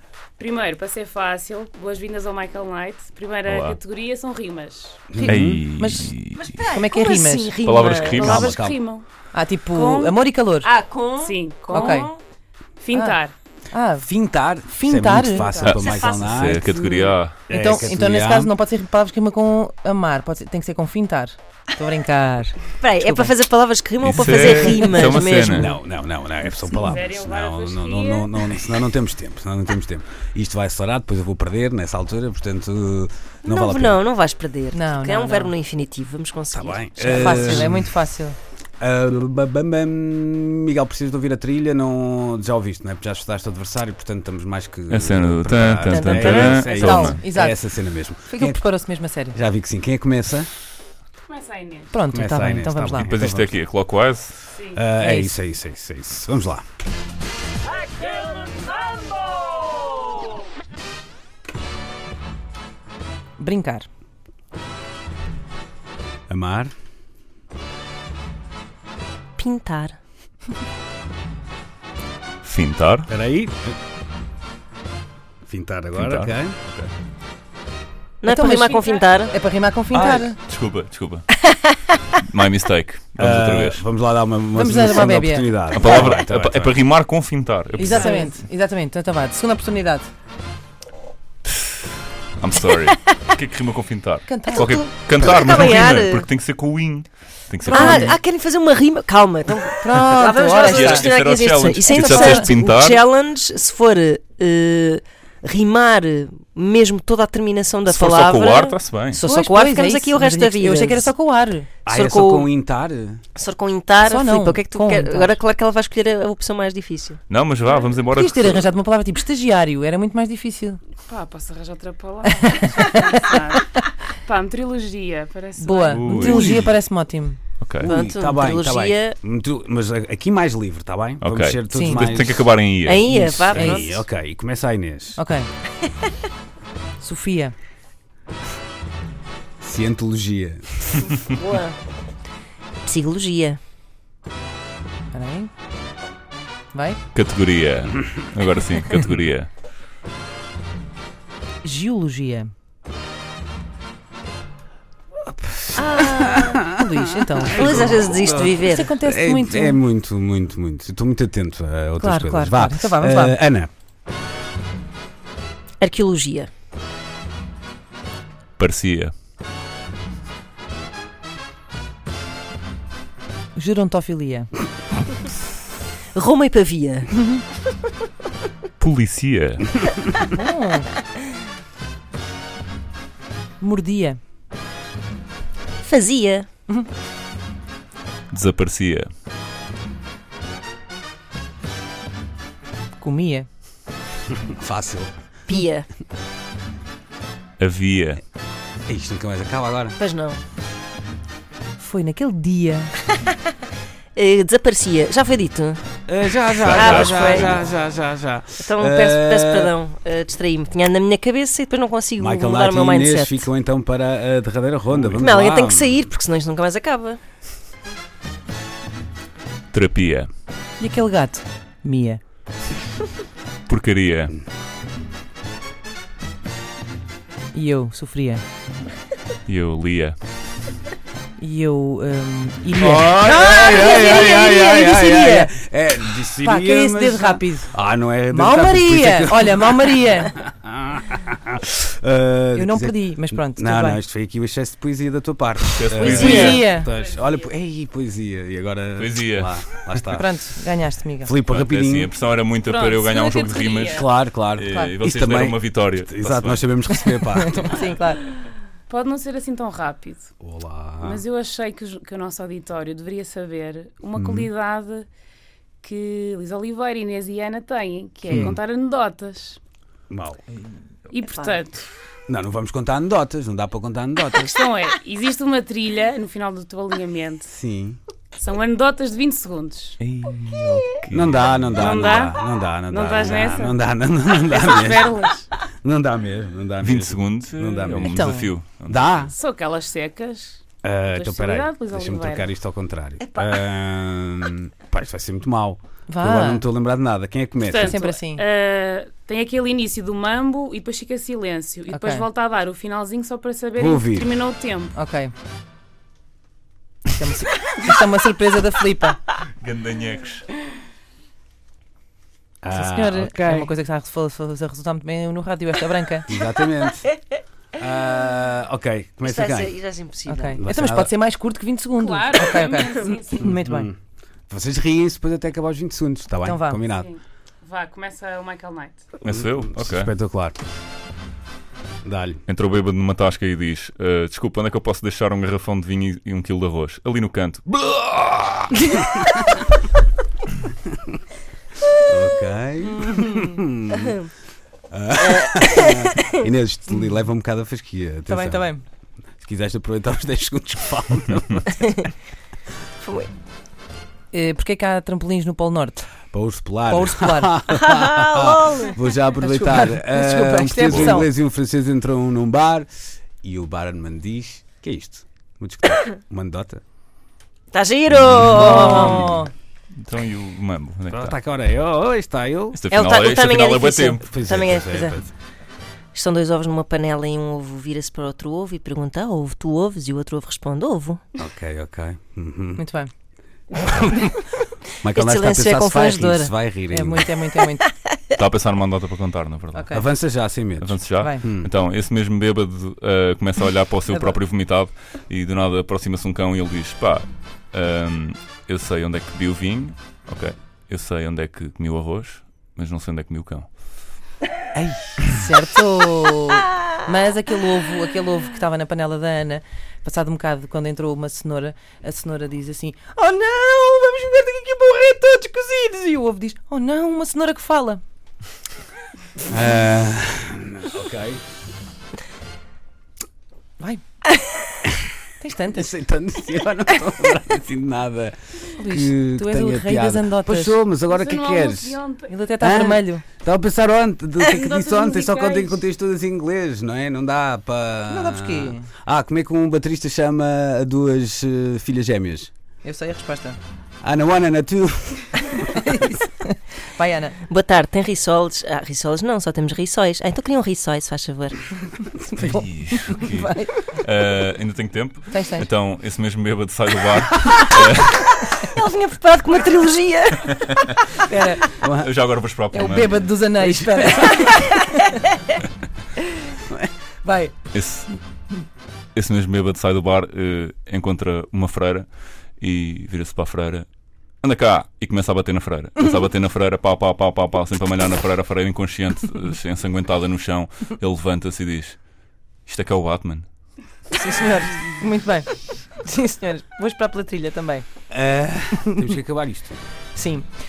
Primeiro, para ser fácil, boas-vindas ao Michael Knight. Primeira Olá. categoria são rimas. Ei, Mas- Como é que é rimas? assim, rimas? Palavras que rimam. Palavras calma. que rimam. Ah, tipo Com- amor e calor. Ah, com. Sim, com Ok. fintar. É, Ah, Fintar. Fintar? Isso é muito fácil Ah, para isso é Michael fácil. Isso é Knight. a categoria A. É, então, então, nesse categoria. caso, não pode ser palavras que rimam com amar, pode ser- tem que ser com fintar. Estou a brincar. Peraí, é Desculpa. para fazer palavras que rimam ou para Isso fazer é- rimas isso é uma mesmo? cena. Não, não, não, não, é só palavras. quiserem levar a Não, não, fasquia. não, não, não, senão não temos tempo. Senão não temos tempo. Isto vai acelerar, depois eu vou perder nessa altura, portanto não, vale a pena. não, não vais perder. Não, porque é não, um não. verbo no infinitivo, vamos conseguir. Está Tá bem. É fácil, Ah, é muito fácil. ah, bam, bam, bam. Miguel, precisas de ouvir a trilha, não, já ouviste, não é? Porque já estudaste o adversário, portanto estamos mais que. A É cena do preparados. tan, Então, tan, tan, É tan, isso, é tan, isso. tan. Exato. É essa cena mesmo. Foi que Quem é ele que- preparou-se mesmo a sério. já vi que sim. Quem é que começa? Começa a Inês. Pronto, Começa está aí, bem, Inês, então tá vamos bem. lá. Depois isto é aqui, é clockwise. Ah, é, É isso, é isso, é isso, é isso. Vamos lá. Brincar. Amar, Pintar. Fintar. espera aí. Fintar agora, Fintar. ok? Não é Então, para mas rimar com fintar? É para rimar com fintar. Ah, Desculpa, desculpa. My mistake. Vamos outra Ah, vez. Vamos lá dar uma, uma Vamos dar solução uma da bébia. oportunidade. A palavra Tá bem, tá é, bem, pa- tá é para bem. rimar com fintar. Eu percebi. exatamente, exatamente. Então, tá vá. Segunda oportunidade. I'm sorry. O que é que rima com fintar? Cantar. Qualquer- Cantar, mas não Trabalhar. rima, porque tem que ser com o in. Tem que ser com o in. Ah, ah, querem fazer uma rima? Calma, então. Pronto, vamos ora nós Isso era- vamos está. isso era questionar o aqui as challenge. instituições. Isso é Tu disseste interessante. pintar. O challenge, se for eh, rimar eh, mesmo toda a terminação da Se for só palavra. com o ar, está-se bem. Se for só Pois, com o ar, pois, é ficamos isso. aqui o Mas resto eu da tinha- vida. Eu achei que era só com o ar. Ah, Só é só com- com intar? Se for com intar, Só não, Filipe, o que é que tu com queres? intar. Agora, claro que ela vai escolher a- a opção mais difícil. Não, mas vá, vamos embora. Podias ter arranjado uma palavra tipo estagiário, era muito mais difícil. Pá, posso arranjar outra palavra? Deixa eu pensar. Pá, meteorologia, parece Boa. Ui. Meteorologia parece-me ótimo. Ok. Ui, Pronto, tá bem, tá bem. meteorologia. Metro- Mas a- aqui mais livre, está bem? Vamos Ok. ser todos Sim. mais. Tem que acabar em ia. Em ia, Isso, vá, é pronto. Aí, ok, e começa a Inês. Ok. Sofia. Cientologia. Boa. Psicologia. Espera aí. Vai. Categoria. Agora sim, categoria. Geologia. Ah, Luís, então. Luís às vezes desiste Isto de viver. acontece É muito. é muito, muito, muito. Estou muito atento a outras Claro, coisas. claro, vá. claro. Então vá, vamos lá. Eh, Ana, Arqueologia. Parecia. Gerontofilia. Roma e Pavia. Policia. Mordia. Fazia. Desaparecia. Comia. fácil. Pia. Havia. Isto nunca mais acaba agora. Pois não. Foi naquele dia. Eh, desaparecia. Já foi dito? Eh, já, já, Ah, já, mas já, foi. já, já, já, já. Então Eh, peço, peço perdão. eh, Distraí-me. Tinha na minha cabeça e depois não consigo Michael mudar o meu Knight e Inês mindset. ficam então para a derradeira ronda. Vamos Não, lá. alguém tem que sair, porque senão isto nunca mais acaba. Terapia. E aquele gato? Mia. Porcaria. E eu sofria. E eu lia. E eu. hum, iria. Ai, ai, ai, ai, ai, iria, ai, ai, iria. ai. É, disse Pá, queria esse mas- dedo rápido. Ah, não é. dedo Mal rápido, por isso é Maria! que- Olha, Mal Maria! Ah, Eu não quer dizer- perdi, mas pronto, Não, tudo não, bem. isto foi aqui o excesso de poesia da tua parte. Excesso de Ah, poesia. Poesia. Pois, Olha, po- ei, poesia. E agora. Poesia. Lá, lá está. Pronto, ganhaste, Miguel. Filipe, Pronto, é assim, a rapidinho. pressão era muita Pronto, para eu ganhar um jogo segunda de rimas. categoria. Claro, claro. E, Claro. e Isso vocês também- deram uma vitória. Está-se Exato, É, bem. nós sabemos receber, pá. Sim, claro. Pode não ser assim tão rápido, Olá. mas eu achei que, os- que o nosso auditório deveria saber uma Uhum. qualidade que Lisa Oliveira, Inês e Ana têm, que é contar anedotas. Mal. E portanto, Não, não vamos contar anedotas, não dá para contar a anedotas. questão é: existe uma trilha no final do teu alinhamento, Sim. são anedotas de 20 segundos. Ei, ok. Não dá, não dá. Não Não dá? dá, não dá. Não dá, vais não dá, nessa? Não dá, não, não dá mesmo. Pérolas. Não dá mesmo, não dá 20 mesmo. segundos Não dá é um mesmo. Então. desafio. Dá? São aquelas secas. Ah, então peraí, facilidade, Luís deixa-me Oliveira. trocar isto ao contrário. Ahm, pá, isto vai ser muito mau. Eu Agora Vá. não estou a lembrar de nada. Quem é que começa? Portanto, sempre assim. ah, tem aquele início do mambo e depois fica silêncio. E depois Ok. volta a dar o finalzinho só para saber Vou que ouvir. terminou o tempo. Ok. Isto é uma sur- Isto é uma surpresa da Filipa. Gandanhecos. Ah, Sim, senhora. ok. É uma coisa que está a re- a resultar muito bem no rádio, esta branca. Exatamente. Ah, ok, Isto começa vai quem? ser, isto vai ser impossível. Ok. Não Então, mas sei nada. Hum, pode ser mais curto que 20 segundos. Claro, Ok, ok. sim, sim. Muito bem. Vocês riem-se depois até acabar os 20 segundos, está bem? Hum, Então vá. Combinado. é Sim. Vá, começa o Michael Knight. Começo eu? Ok. Espetacular. Dá-lhe. Entrou bêbado numa tasca e diz: "Ah, Desculpa, onde é que eu posso deixar um garrafão de vinho e e um quilo de arroz? Ali no canto. Ok. Uhum. Ah, Inês, isto lhe leva um bocado a fasquia. Está Tá bem, atenção. está bem. Se quiseres aproveitar os 10 segundos que faltam. Foi. Eh, Porquê é que há trampolins no Polo Norte? Para o urso polar. Para o urso polar. Ah, lol. Vou já aproveitar. Desculpa, Ah, desculpa, um isto é a português, um versão. inglês e um francês entram num bar e o barman diz: que é isto? Uma discoteca? Uma anedota? Está Tá giro! Oh, Então e o mambo? Onde é que Ah, está? Está cá, ora aí. Oh, oh, está eu. Este Ele afinal, tá- é- este também é afinal é bué difícil. tempo. Pois Também é, pois é. pois Estão dois ovos numa panela e um ovo vira-se para outro ovo e pergunta: "Ah, ovo, tu ovos? E o outro ovo responde: ovo. Ok, ok. Uhum. muito bem. Michael Knight Este está a silêncio é pensar se vai rir, constrangedor. se vai rir É ainda. muito, é muito, é muito. Está Tá a pensar numa anedota para contar, na verdade. Ok. Avança já, sem medo. Avanço já. Vai. Hum. Então, esse mesmo bêbado ah, começa a olhar para o seu Adoro. próprio vomitado e do nada aproxima-se um cão e ele diz: Pá, ahm, eu sei onde é que bebi o vinho, ok, eu sei onde é que comi o arroz, mas não sei onde é que comi o cão. Certo! Mas aquele ovo, aquele ovo que estava na panela da Ana, passado um bocado, quando entrou uma cenoura, a cenoura diz assim: Oh não, vamos ver daqui que morrer todos cozidos! E o ovo diz: Oh não, uma cenoura que fala. Ah, ok. Vai! Tens tantas. Aceitando eu não estou a lembrar assim de nada. Luís, que- tu que és o tenha rei piada. das Pois andotas. sou, mas agora o que é que Mas eu não almoço queres? de ontem. Ele até está Ah. vermelho. Estava a pensar ontem, do que é que Anedotas disse ontem, só que ontem musicais. contei tudo em inglês, não é? Não dá para. Não dá porquê. Ah, como é que um baterista chama a duas eh, filhas gêmeas? Eu sei a resposta. Ana one, Ana two. Vai, Ana. Boa tarde, tem rissoles? Ah, rissoles não, só temos rissóis. Ah, então queriam rissóis, se faz favor. Ih, ok. Vai. Ah, ainda tenho tempo. Tens, tens. Então, esse mesmo bêbado sai do bar. Ele vinha preparado com uma trilogia. Espera, Eu já agora vou esperar é pelo o menos. bêbado dos anéis. Espera. Vai. Esse, esse mesmo bêbado sai do bar, eh, encontra uma freira e vira-se para a freira. Anda cá! E começa a bater na freira. Começa a bater na freira, pau, pau, pau, pau, pau, sempre a malhar na freira, a freira inconsciente, eh, ensanguentada no chão. Ele levanta-se e diz: Isto é que é o Batman. Sim, senhores. Muito bem. Sim, senhores. Vou esperar pela trilha também. Eh, Ah, temos que acabar isto. Sim.